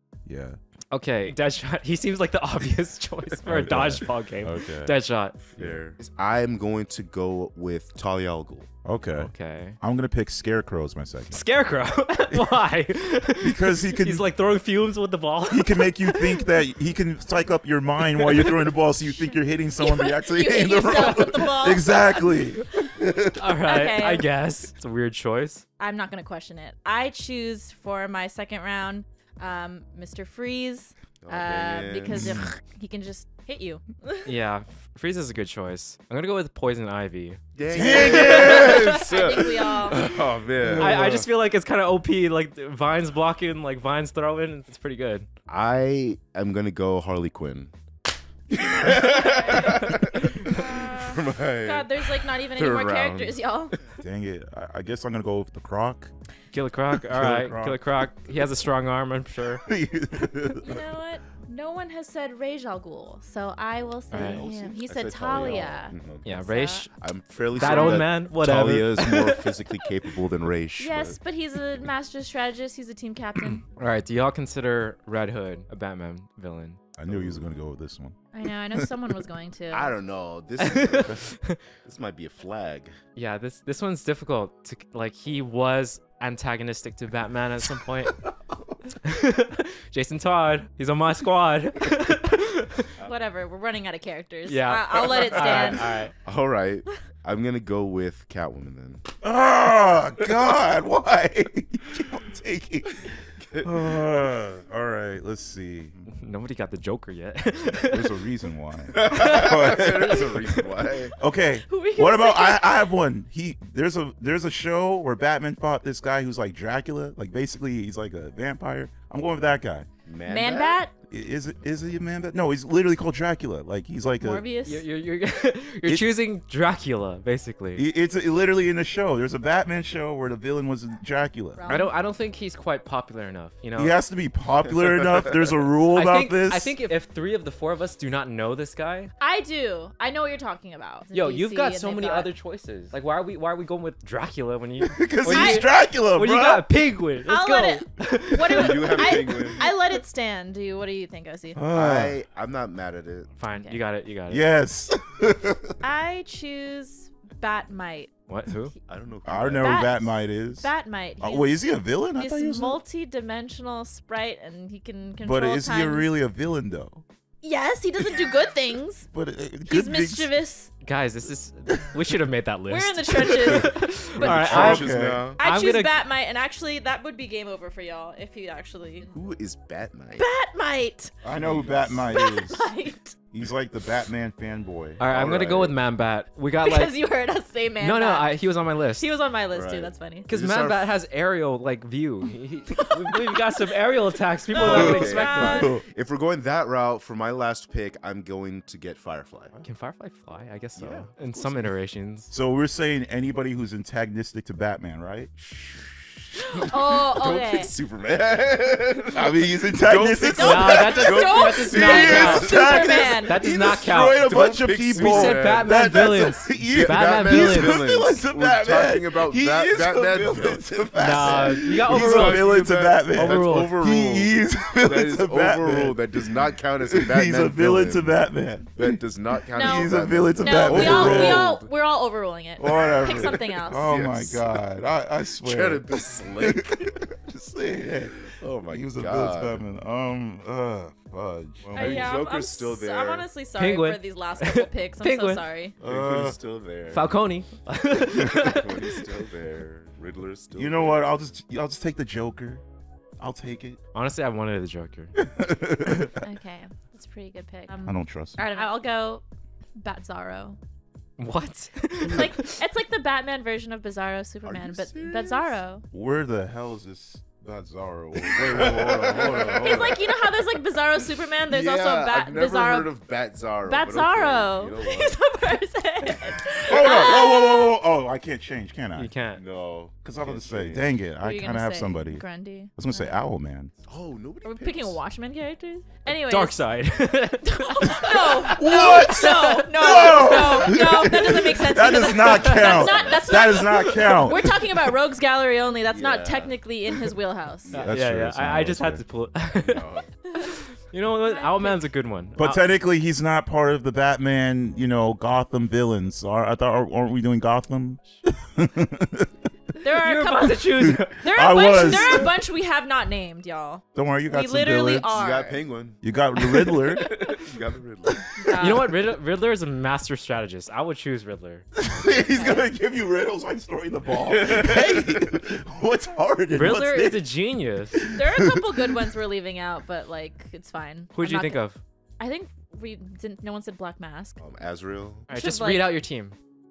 Yeah. Okay, Deadshot. He seems like the obvious choice for a Okay. dodgeball game. Okay. Deadshot. Fair. I'm going to go with Talia al Ghul. Okay. Okay. I'm gonna pick Scarecrow as my second. Scarecrow. Why? Because he can- He's like throwing fumes with the ball. He can make you think that he can psych up your mind while you're throwing the ball, so you think you're hitting someone, but you're actually You hit hitting the yourself ball. with the ball. exactly. All right. Okay. I guess it's a weird choice. I'm not gonna question it. I choose for my second round, um, Mr. Freeze, uh, because if he can just hit you. Yeah, Freeze is a good choice. I'm gonna go with Poison Ivy. Dang it! I think we all. Oh man. I, I just feel like it's kind of OP. Like Vines blocking, like Vines throwing. It's pretty good. I am gonna go Harley Quinn. For God, there's like not even any more round. characters, y'all. Dang it. I, I guess I'm gonna go with the Croc. Killer Croc. All right, Croc. Killer Croc. He has a strong arm, I'm sure. You know what? No one has said Ra's al Ghul, so I will say Alright. him. He I said Talia. Mhm. Yeah, So- Ra's. I'm fairly That old that man. Whatever. Talia is more physically capable than Ra's. Yes, but he's a master strategist. He's a team captain. All right. Do y'all consider Red Hood a Batman villain? I knew he was gonna go with this one. I know. I know someone was going to. I don't know. This is, this might be a flag. Yeah, this this one's difficult. To like, he was antagonistic to Batman at some point. Jason Todd. He's on my squad. Whatever. We're running out of characters. yeah. I- I'll let it stand. All right. All right. I'm gonna go with Catwoman then. Oh God! Why? Keep on taking. Uh, all right. Let's see. Nobody got the Joker yet. There's a reason why. There's a reason why. Okay. Who were you What about I, I have one. He there's a there's a show where Batman fought this guy who's like Dracula. Like basically he's like a vampire. I'm going with that guy. Man, Man Bat? Bat? I- Is it is he a man bat? No, he's literally called Dracula. Like he's like a Morbius? You're you're you're, you're It- choosing Dracula basically. it's literally in the show. There's a Batman show where the villain was Dracula. I don't I don't think he's quite popular enough. You know. He has to be popular enough. There's a rule I about think, this. I think if, if three of the four of us do not know this guy, I do. I know what you're talking about. yo, DC, you've got so many got- other choices. Like, why are we why are we going with Dracula when you because when he's you, Dracula, when bro. you got a penguin? Let's I'll go. let it- What do You have I, Penguin. I let it stand. Do you? What do you think, Osi? Ah, I I'm not mad at it. Fine, Okay. you got it. You got it. yes. I choose Bat-Mite. What? Who? I don't know. who I don't know who Bat- Bat-Mite is. Bat-Mite. Uh, He's, wait, is he a villain? I he's thought he was. a- multi-dimensional sprite, and he can control but is he times. really a villain though? Yes, he doesn't do good things. But uh, good He's things- mischievous. Guys, this is. We should have made that list. We're in the trenches. All But right, is. I, Trenches Okay. now. I choose gonna- Bat-Mite, and actually, that would be game over for y'all if he actually. Who is Bat-Mite? Bat-Mite. I know who Bat-Mite is. Bat-Mite. He's like the Batman fanboy. all right, I'm gonna go with Man Bat. We got Because like. you heard us say man. no, no, I, he was on my list. He was on my list too. That's funny. Because Is Man our- Bat has aerial like view. He, he, we've, we've got some aerial attacks. People Oh, are not Okay. expect oh, that. If we're going that route for my last pick, I'm going to get Firefly. Can Firefly fly? I guess so. Yeah, In some iterations. So we're saying anybody who's antagonistic to Batman, right? Oh, Don't okay. pick Superman. I mean, he's antagonistic. Don't No, that does, Don't that does say not He is count. Superman. That does He not destroyed count. a bunch Don't of people. We said Batman That- villains. a- yeah, Batman Batman's villains. He's a villain to We're talking about he Bat- is Batman a villain villains. to Nah, Batman. you got He's a villain to Batman. That's Overruled. overruled. He is a villain is to Batman. overruled. That does not count as a Batman He's a villain to. Batman. That does not count No. as He's a villain to No, Batman. we all, we all, we're all overruling it. Whatever. Pick something else. Oh Yes. my god! I, I Trying to swear. be slick. Just saying. Hey, Oh my he was a god. villain to Batman. Um, uh, fudge. Well, Uh, Hey, yeah, I'm- Joker's I'm, still there. I'm honestly sorry Penguin. for these last couple picks. I'm Penguin. so sorry. Joker's Uh, still there. Falcone. Falcone's still there. Riddler's still you know there. what? I'll just I'll just take the Joker. I'll take it. Honestly, I wanted the Joker. Okay, that's a pretty good pick. Um, I don't trust All him. right, I'll go Batzarro. What? It's like it's like the Batman version of Bizarro Superman, but serious? Batzarro. Where the hell is this Bizarro? Wait, wait, wait, hold on, hold on, hold He's on. like you know how there's like Bizarro Superman. There's also a Bat I've never Bizarro. heard of Batzarro. but okay, you know He's what? a person. Hold on, whoa, whoa, whoa, whoa! Oh, I can't change, can I? you can't. No. Because I was Can't going to say, change. dang it, I are you kind gonna of have somebody. Grundy. I was going to say Owlman. Oh, nobody. Are we picks. picking Watchmen characters? Anyway. Darkseid. No. What? No. No. No. No. That doesn't make sense. That does not count. That's not- that's That not- does not count. We're talking about Rogues Gallery only. That's Yeah. not technically in his wheelhouse. yeah, That's yeah. true, it's I, I just had to pull. it. you know what? I Owlman's a good one. But Ow- technically, he's not part of the Batman, you know, Gotham villains. Are I thought, aren't we doing Gotham? There are You're a about couple. to choose. There are I a bunch. was. There are a bunch we have not named, y'all. Don't worry, you got We some literally villains. are. You got Penguin. You got the Riddler. you got the Riddler. you know what? Riddler, Riddler is a master strategist. I would choose Riddler. he's gonna give you riddles like throwing the ball. hey, what's hard? and Riddler what's is a genius. There are a couple good ones we're leaving out, but like it's fine. Who'd I'm you not think gonna- of? I think we didn't. No one said Black Mask. Um, Azrael. All right, Should, just like- read out your team.